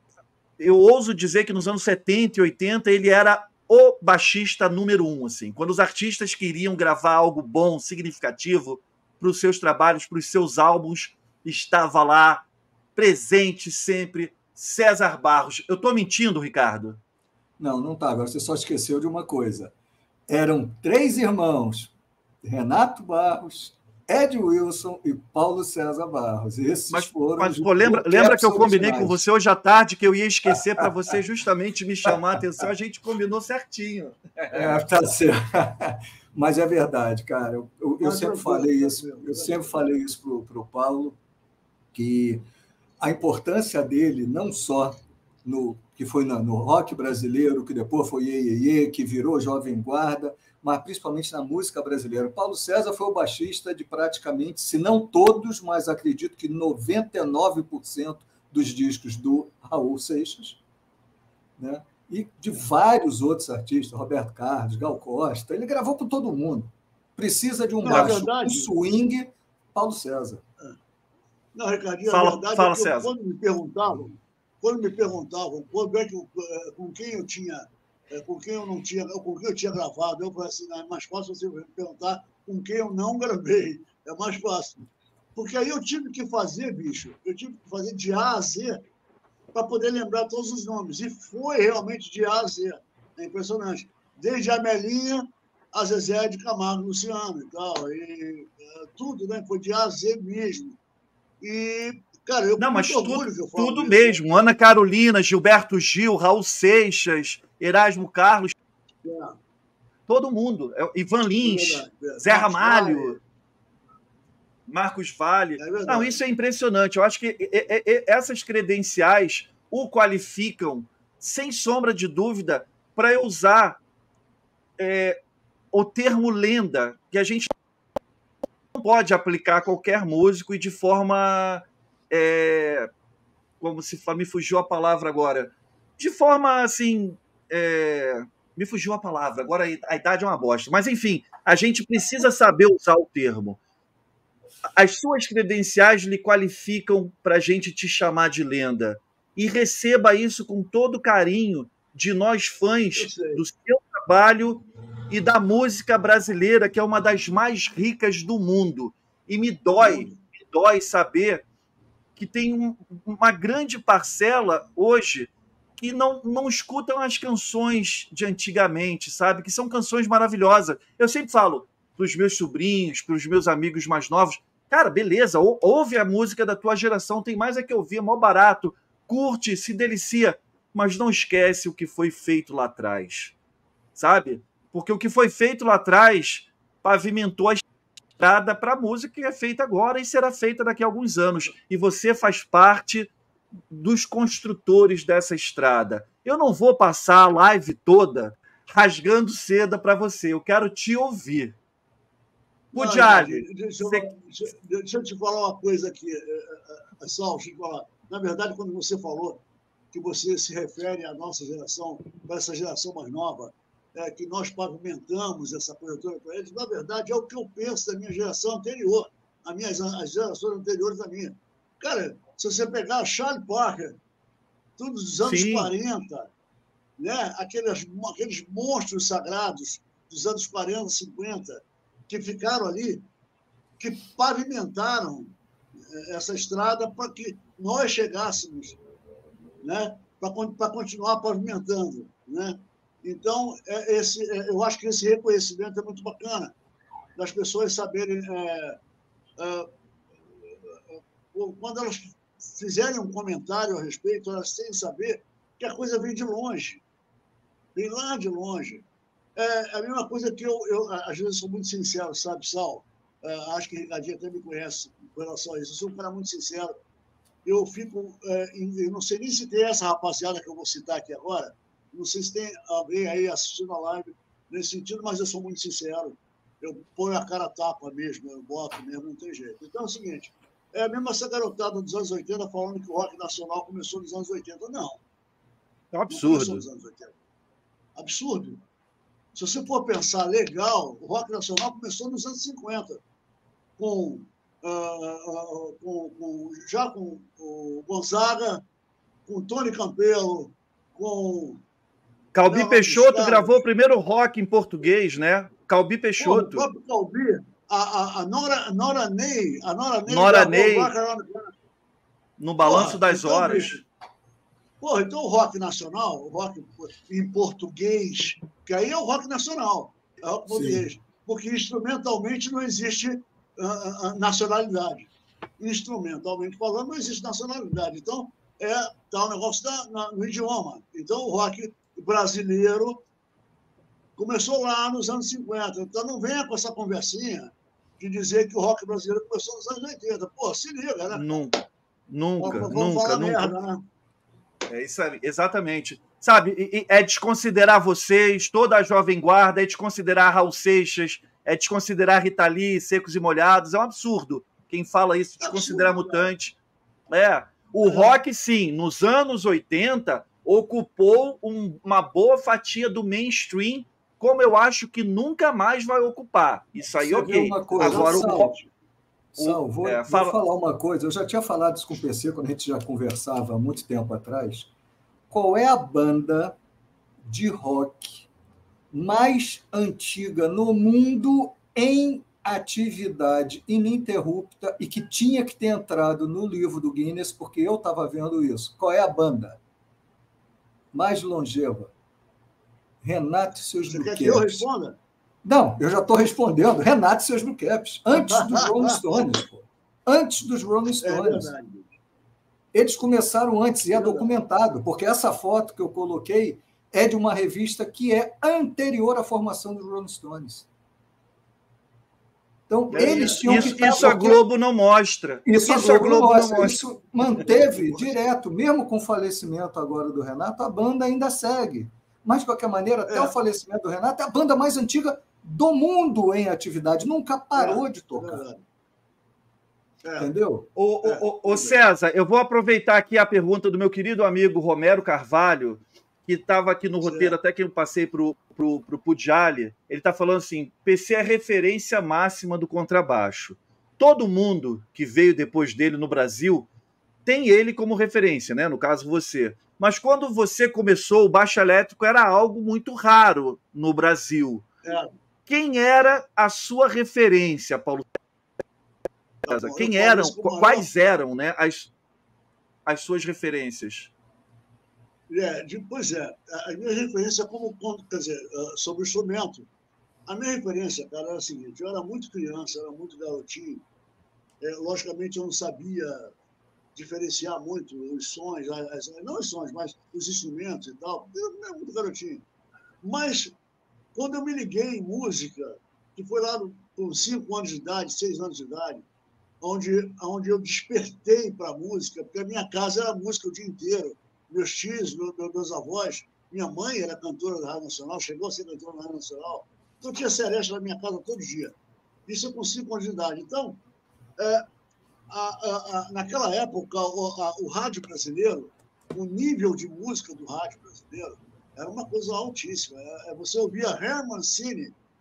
eu ouso dizer que nos anos 70 e 80 ele era o baixista número um, assim. Quando os artistas queriam gravar algo bom, significativo para os seus trabalhos, para os seus álbuns, estava lá presente sempre, César Barros. Eu estou mentindo, Ricardo? Não, não está. Agora você só esqueceu de uma coisa. Eram três irmãos: Renato Barros, Ed Wilson e Paulo César Barros. Esses mas, foram. Mas pô, lembra, lembra que eu combinei com você hoje à tarde que eu ia esquecer para você justamente me chamar a atenção? A gente combinou certinho. É, tá certo. Mas é verdade, cara. Eu, eu, eu sempre falei isso. Eu sempre falei isso para o Paulo que a importância dele não só no, que foi no rock brasileiro, que depois foi Iê, Iê, que virou Jovem Guarda, mas principalmente na música brasileira. Paulo César foi o baixista de praticamente, se não todos, mas acredito que 99% dos discos do Raul Seixas, né? e de vários outros artistas, Roberto Carlos, Gal Costa. Ele gravou com todo mundo. Precisa de um não, baixo um swing, Paulo César. Não, Ricardinho, fala, a verdade fala, é que eu, quando me perguntavam, quando me perguntavam quando é que, eh, com quem eu tinha, eh, com quem eu não tinha, com quem eu tinha gravado, eu falei assim, é mais fácil você me perguntar com quem eu não gravei. É mais fácil. Porque aí eu tive que fazer, bicho, eu tive que fazer de A a Z para poder lembrar todos os nomes. E foi realmente de A a Z. É impressionante. Desde a Melinha a Zezé de Camargo Luciano e tal. E, eh, tudo, né? Foi de A a Z mesmo. E Cara, eu Não, mas tudo, tudo mesmo. Ana Carolina, Gilberto Gil, Raul Seixas, Erasmo Carlos. É. Todo mundo. É, Ivan Lins, é Zé Ramalho, Marcos Vale. É Não, isso é impressionante. Eu acho que essas credenciais o qualificam, sem sombra de dúvida, para eu usar é, o termo lenda, que a gente não pode aplicar a qualquer músico e de forma é, como se fala, me fugiu a palavra agora, de forma assim, é, me fugiu a palavra, agora a idade é uma bosta, mas enfim, a gente precisa saber usar o termo. As suas credenciais lhe qualificam para a gente te chamar de lenda. E receba isso com todo carinho de nós fãs do seu trabalho e da música brasileira, que é uma das mais ricas do mundo. E me dói, me dói saber que tem um, uma grande parcela hoje que não, não escutam as canções de antigamente, sabe? Que são canções maravilhosas. Eu sempre falo para os meus sobrinhos, para os meus amigos mais novos, cara, beleza, ou, ouve a música da tua geração, tem mais é que ouvir, é mó barato, curte, se delicia, mas não esquece o que foi feito lá atrás, sabe? Porque o que foi feito lá atrás pavimentou a estrada para a música que é feita agora e será feita daqui a alguns anos. E você faz parte dos construtores dessa estrada. Eu não vou passar a live toda rasgando seda para você. Eu quero te ouvir. O Diário. Deixa, você... deixa, eu te falar uma coisa aqui, eh, eh, eh, Sal, deixa eu falar. Na verdade, quando você falou que você se refere à nossa geração, para essa geração mais nova, é, que nós pavimentamos essa toda para eles, na verdade, é o que eu penso da minha geração anterior, as, minhas, as gerações anteriores da minha. Cara, se você pegar Charlie Parker, tudo dos anos Sim. 40, né? aqueles, aqueles monstros sagrados dos anos 40, 50, que ficaram ali, que pavimentaram é, essa estrada para que nós chegássemos, né? para continuar pavimentando. Né? Então, é, esse, é, eu acho que esse reconhecimento é muito bacana, das pessoas saberem. É, é, quando elas fizerem um comentário a respeito, elas têm que saber que a coisa vem de longe, vem lá de longe. É a mesma coisa que eu, eu às vezes, sou muito sincero, sabe, Sal? É, acho que Ricardinho até me conhece com relação a isso. Eu sou um cara muito sincero. Eu fico. É, eu não sei nem se tem essa rapaziada que eu vou citar aqui agora, não sei se tem alguém aí assistindo a live nesse sentido, mas eu sou muito sincero. Eu ponho a cara a tapa mesmo, eu boto mesmo, não tem jeito. Então é o seguinte: é mesmo essa garotada dos anos 80 falando que o rock nacional começou nos anos 80. Não. É um absurdo. Absurdo. Se você for pensar legal, o rock nacional começou nos anos 50, com, uh, uh, com, com já com o Gonzaga, com Tony Campelo, com Calbi não, Peixoto gravou o primeiro rock em português, né? Calbi Peixoto. Pô, o próprio Calbi, a, a, a, Nora, Nora Ney, a Nora Ney, Nora Ney no Balanço Porra, das então, Horas. Porra, então o rock nacional, o rock em português, que aí é o rock nacional, é o rock português, porque instrumentalmente não existe uh, uh, nacionalidade. Instrumentalmente falando, não existe nacionalidade. Então, é tá o negócio da, na, no idioma. Então, o rock brasileiro começou lá nos anos 50. Então não venha com essa conversinha de dizer que o rock brasileiro começou nos anos 80. Pô, se liga, né? Nunca, nunca, vamos, nunca, nunca. Merda, né? É isso aí, exatamente. Sabe, é desconsiderar vocês, toda a Jovem Guarda, é desconsiderar Raul Seixas, é desconsiderar Rita Lee, Secos e Molhados, é um absurdo. Quem fala isso, desconsiderar Mutante. É. O é. rock, sim, nos anos 80, ocupou um, uma boa fatia do mainstream, como eu acho que nunca mais vai ocupar. Isso aí, Você ok. Agora, o. Sal, vou, é, fala... vou falar uma coisa. Eu já tinha falado isso com o PC quando a gente já conversava há muito tempo atrás qual é a banda de rock mais antiga no mundo em atividade ininterrupta e que tinha que ter entrado no livro do Guinness, porque eu estava vendo isso. Qual é a banda mais longeva? Renato e seus Você quer que eu responda? Não, eu já estou respondendo. Renato e seus Blue Antes dos Rolling Stones, pô. Antes dos Rolling é Stones. É eles começaram antes e é documentado, porque essa foto que eu coloquei é de uma revista que é anterior à formação dos Rolling Stones. Então, é, eles tinham isso, que. Isso a Globo não mostra. Isso, isso a Globo, Globo não, mostra. não mostra. Isso manteve direto, mesmo com o falecimento agora do Renato, a banda ainda segue. Mas, de qualquer maneira, até é. o falecimento do Renato, é a banda mais antiga do mundo em atividade. Nunca parou é, de tocar. É. Entendeu? Ô, é. ô, ô, César, eu vou aproveitar aqui a pergunta do meu querido amigo Romero Carvalho, que estava aqui no roteiro, até que eu passei para o Pudjali. Ele está falando assim: PC é referência máxima do contrabaixo. Todo mundo que veio depois dele no Brasil tem ele como referência, né? No caso, você. Mas quando você começou, o baixo elétrico era algo muito raro no Brasil. É. Quem era a sua referência, Paulo tá quem eram, quais eram né, as, as suas referências? É, pois é, a minha referência como, quer dizer, ah, sobre o instrumento, a minha referência, cara, era a seguinte, eu era muito criança, era muito garotinho, é, logicamente eu não sabia diferenciar muito os sons, as, não os sons, mas os instrumentos e tal, eu era muito garotinho. Mas, quando eu me liguei em música, que foi lá com 5 anos de idade, 6 anos de idade, onde, onde eu despertei para a música, porque a minha casa era música o dia inteiro. Meus tios, meus, avós, minha mãe era cantora da Rádio Nacional, chegou a ser cantora da Rádio Nacional. Então tinha seresta na minha casa todo dia. Isso com cinco anos de idade. Então, é, a, a, a, naquela época, o, o rádio brasileiro, o nível de música do rádio brasileiro era uma coisa altíssima. É, é você ouvia Herman Cine,